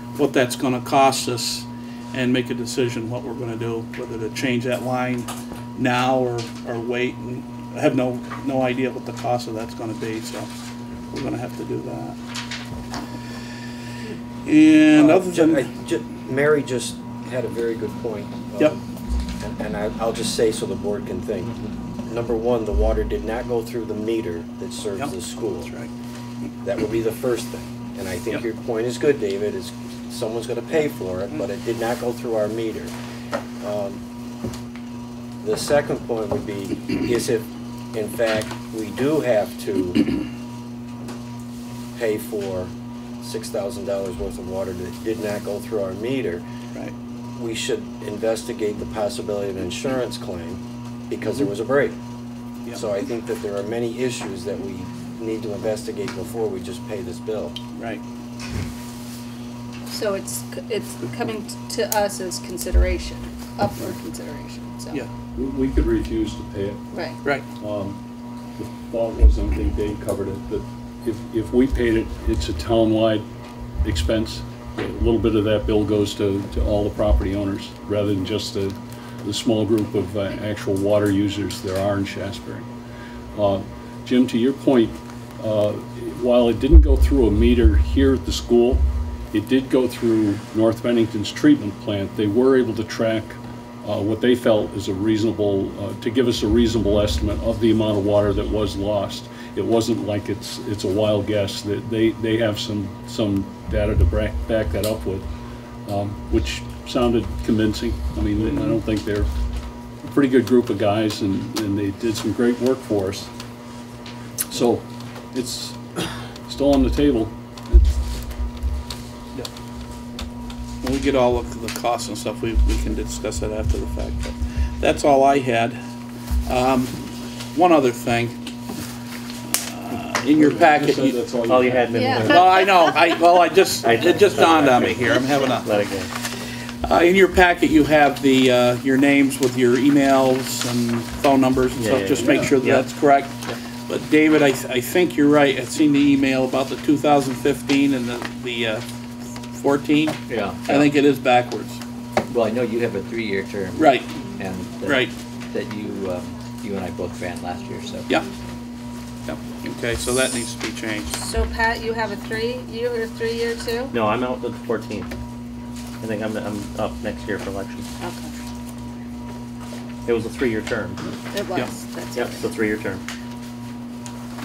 what that's gonna cost us and make a decision what we're gonna do, whether to change that line now or, or wait. And I have no, no idea what the cost of that's gonna be, so we're gonna have to do that. And Uh, other ju- than. I ju- Mary just had a very good point. um, Yep. and- And I, I'll just say so the board can think. Number one, the water did not go through the meter that serves Mm-hmm. Yep. the school. That's right. That would be the first thing. And I think Yep. your point is good, David, is someone's gonna pay for it, but it did not go through our meter. Um, The second point would be, is if, in fact, we do have to pay for six thousand dollars worth of water that did not go through our meter, Right, we should investigate the possibility of an insurance claim because there was a break. yeah, So I think that there are many issues that we need to investigate before we just pay this bill. right, So it's, c- it's coming t- to us as consideration, up for consideration, so. yeah, We- We could refuse to pay it. Right, right, Um, The thought was, I think Dave covered it, that if, if we paid it, it's a town-wide expense. A little bit of that bill goes to, to all the property owners, rather than just the, the small group of uh, actual water users there are in Shasberry. Uh, Jim, to your point, uh, while it didn't go through a meter here at the school, it did go through North Bennington's treatment plant. They were able to track uh, what they felt is a reasonable, uh, to give us a reasonable estimate of the amount of water that was lost. It wasn't like it's, it's a wild guess, that they, they have some, some data to back, back that up with, um, which sounded convincing. I mean, I don't think they're, a pretty good group of guys, and, and they did some great work for us. So it's still on the table. yeah. When we get all of the costs and stuff, we, we can discuss that after the fact, but that's all I had. Um, one other thing. Uh, In your packet, Just said you- oh, that's all All you Oh, you had. had been Yeah. well, I know, I, well, I just, I- it just dawned on me here, I'm having a. let it go. Uh, in your packet, you have the, uh, your names with your emails and phone numbers and Yeah, stuff, yeah, just yeah. make sure that Yeah. that's correct. But David, I, I think you're right, I've seen the email about the two thousand fifteen and the, the, uh, fourteen. Yeah, I think it is backwards. well, I know you have a three-year term. Right, And. that- Right. That you, um, you and I both ran last year, so. yeah. Yep, okay, so that needs to be changed. so Pat, you have a three, you have a three-year too? No, I'm out the 14th. I think I'm, I'm up next year for election. Okay, It was a three-year term. it was, that's Yep, it's a right. three-year term.